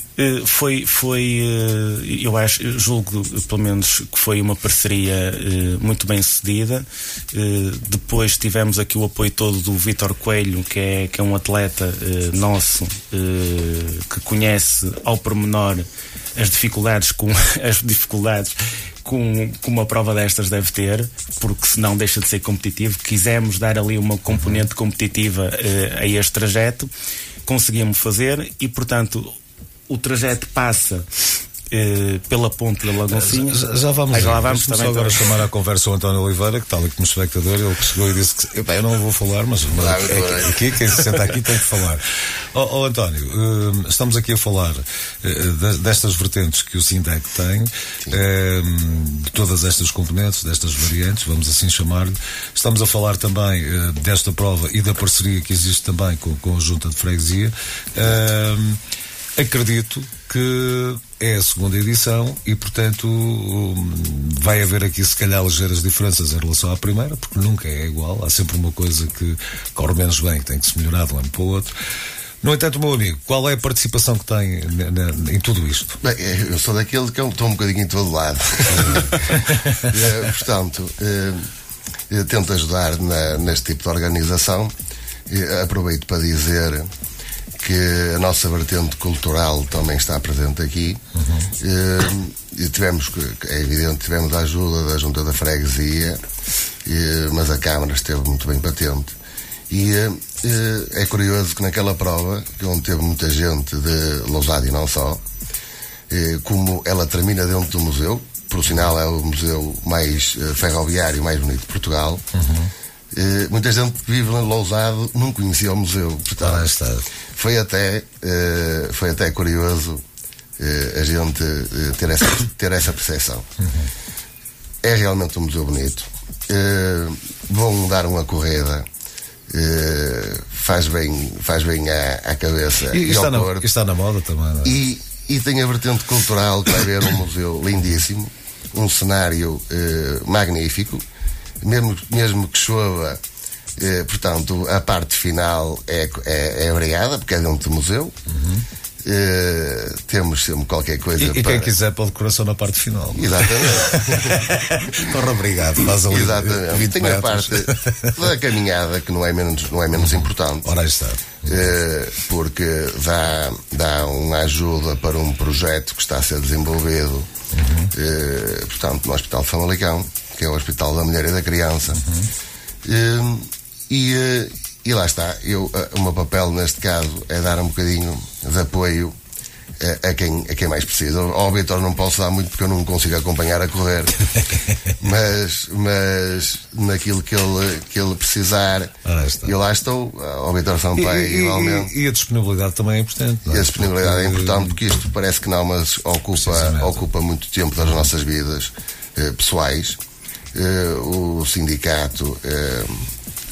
foi, foi eh, eu acho, julgo pelo menos que foi uma parceria eh, muito bem sucedida. Depois tivemos aqui o apoio todo do Vitor Coelho, que é, que é um atleta nosso que conhece ao pormenor as dificuldades com as dificuldades com, com uma prova destas deve ter, porque senão deixa de ser competitivo. Quisemos dar ali uma componente competitiva a este trajeto, conseguimos fazer e, portanto, o trajeto passa eh, pela ponte da Lagoncinha. Já, já vamos, Aí, já lá vamos também. agora também. chamar à conversa o António Oliveira, que está ali como espectador, ele que chegou e disse que eu não vou falar, mas, mas Claro, é aqui, quem se senta aqui tem que falar. Ó ó, António, hum, estamos aqui a falar de- destas vertentes que o SINDEC tem, hum, de todas estas componentes, destas variantes, vamos assim chamar-lhe. Estamos a falar também eh, desta prova e da parceria que existe também com, com a Junta de Freguesia. Hum, Acredito que é a segunda edição e, portanto, hum, vai haver aqui, se calhar, ligeiras diferenças em relação à primeira, porque nunca é igual. Há sempre uma coisa que corre menos bem, que tem que se melhorar de um ano para o outro. No entanto, meu amigo, qual é a participação que tem em tudo isto? Bem, eu sou daquele que eu estou um bocadinho em todo lado. Eh, portanto, eh, eu tento ajudar na- neste tipo de organização. Eh, aproveito para dizer que a nossa vertente cultural também está presente aqui. Eh, e tivemos, é evidente, tivemos a ajuda da Junta da Freguesia, mas a Câmara esteve muito bem patente. E eh, é curioso que naquela prova, onde teve muita gente de Lousado e não só, eh, como ela termina dentro do museu, por sinal é o museu mais ferroviário, mais bonito de Portugal. Eh, muita gente que vive em Lousado não conhecia o museu. Portanto, Ora está. foi até, eh, foi até curioso eh, a gente ter, essa, ter essa percepção. É realmente um museu bonito. Vão dar uma corrida. faz bem, faz bem à, à cabeça E, e está, na, está na moda também, é? E, e tem a vertente cultural que vai ver um museu lindíssimo, um cenário magnífico, mesmo, mesmo que chova, eh, portanto, a parte final é, é, é obrigada, porque é dentro do museu. Eh, temos sempre qualquer coisa E, e para. quem quiser para a decoração na parte final. Exatamente. Corre obrigado, faz ali Exatamente. 20 Tem a metros. parte da caminhada que não é menos, não é menos importante. Ora está. Eh, porque dá, dá uma ajuda para um projeto que está a ser desenvolvido, eh, portanto, no Hospital de Famalicão, que é o Hospital da Mulher e da Criança. Eh, e, eh, e lá está, eu, eh, o meu papel neste caso é dar um bocadinho de apoio eh, a quem, a quem mais precisa. Ao Vitor não posso dar muito porque eu não consigo acompanhar a correr, mas, mas naquilo que ele, que ele precisar, está. eu lá estou. Ao Vitor Sampaio, e- igualmente. e- e a disponibilidade também é importante. não E é? a disponibilidade é importante porque isto parece que não, mas ocupa, ocupa muito tempo das nossas vidas eh, pessoais. Eh, o sindicato eh,